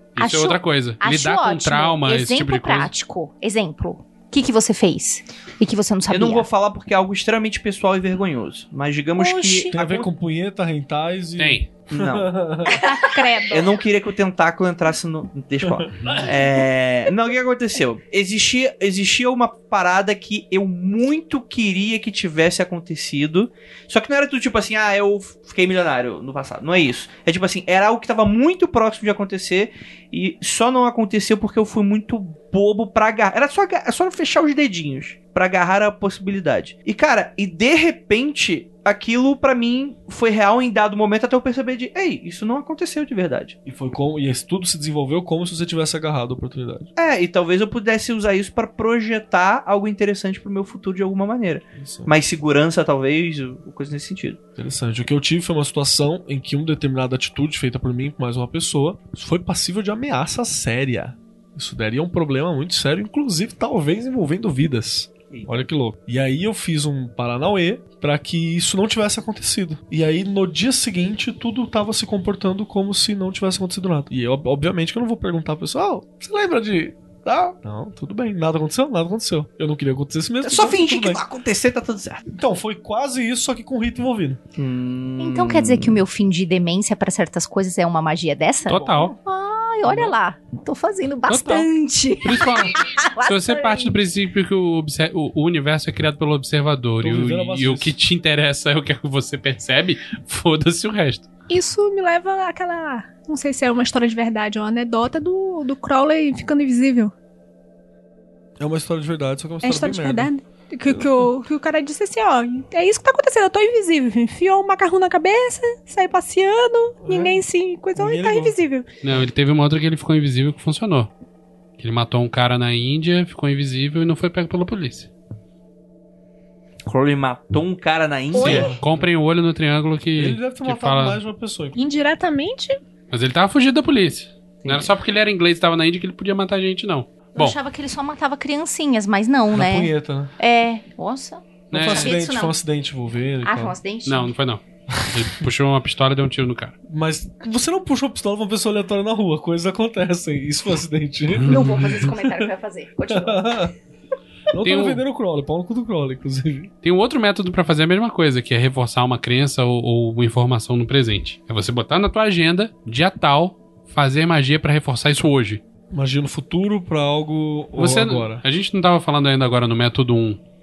Isso Acho- é outra coisa. Acho Lidar ótimo. com trauma, Exemplo esse tipo de coisa. prático. Exemplo. O que, que você fez? E que você não sabia? Eu não vou falar porque é algo extremamente pessoal e vergonhoso, mas digamos Oxi. que. Tem a ver com punheta, rentais e. Tem. Não. Credo. Eu não queria que o tentáculo entrasse no. Deixa eu falar. É... Não, o que aconteceu? Existia, existia uma parada que eu muito queria que tivesse acontecido. Só que não era tudo tipo assim, ah, eu fiquei milionário no passado. Não é isso. É tipo assim, era algo que tava muito próximo de acontecer e só não aconteceu porque eu fui muito bobo pra agarrar. Era só, aga- só fechar os dedinhos pra agarrar a possibilidade. E cara, e de repente. Aquilo pra mim foi real em dado momento até eu perceber de, ei, isso não aconteceu de verdade. E foi como. E esse tudo se desenvolveu como se você tivesse agarrado a oportunidade. É, e talvez eu pudesse usar isso pra projetar algo interessante pro meu futuro de alguma maneira. Isso. Mais segurança, talvez, ou coisa nesse sentido. Interessante. O que eu tive foi uma situação em que uma determinada atitude feita por mim, por mais uma pessoa, foi passível de ameaça séria. Isso daria um problema muito sério, inclusive talvez envolvendo vidas. Eita. Olha que louco. E aí eu fiz um Paranauê pra que isso não tivesse acontecido. E aí no dia seguinte tudo tava se comportando como se não tivesse acontecido nada. E eu, obviamente que eu não vou perguntar pro pessoal, "Ah, você lembra de... Ah, não, tudo bem, nada aconteceu, nada aconteceu. Eu não queria que acontecesse mesmo. É só então, fingir tudo que bem. vai acontecer, tá tudo certo. Então, foi quase isso, só que com o Rita envolvido. Então quer dizer que o meu fim de demência para certas coisas é uma magia dessa? Total. Ai, olha lá. Tô fazendo bastante. Principalmente. Se você Bastante. parte do princípio que o, obse- o- o universo é criado pelo observador Tô e, vivendo a o, e o maciça. que te interessa é o que você percebe, foda-se o resto. Isso me leva àquela. Não sei se é uma história de verdade ou uma anedota do, do Crowley ficando invisível. É uma história de verdade, só que é uma É história, a história de bem merda. É. verdade? Que, que o, que o cara disse assim, ó, é isso que tá acontecendo, eu tô invisível. Enfiou um macarrão na cabeça, saiu passeando, ninguém se coisou e É. Ninguém tá ligou. invisível. Não, ele teve uma outra que ele ficou invisível que funcionou. Que Ele matou um cara na Índia, ficou invisível e não foi pego pela polícia. Crowley matou um cara na Índia. Sim, É. comprem o olho no triângulo que. Ele deve que ter matado fala- mais de uma pessoa. Indiretamente? Mas ele tava fugindo da polícia. Não era só porque ele era inglês e tava na Índia que ele podia matar gente, não. Eu Bom. achava que ele só matava criancinhas, mas não, Na né? punheta, né? É. Nossa. Não É. foi Sabia disso, um acidente, não. foi um acidente envolver. Ah, foi um acidente? Não, não foi não. Ele puxou uma pistola e deu um tiro no cara. Mas você não puxou a pistola pra uma pessoa aleatória na rua, coisas acontecem. Isso foi um acidente. Não vou fazer esse comentário que eu ia fazer. Continua. Tá não Tem tava um- vendendo o Crowley, pau no cu do Crowley, inclusive. Tem um outro método pra fazer a mesma coisa, que é reforçar uma crença ou, ou uma informação no presente. É você botar na tua agenda, dia tal, fazer magia pra reforçar isso hoje. Imagina o futuro pra algo ou Você agora. A gente não tava falando ainda agora no método 1,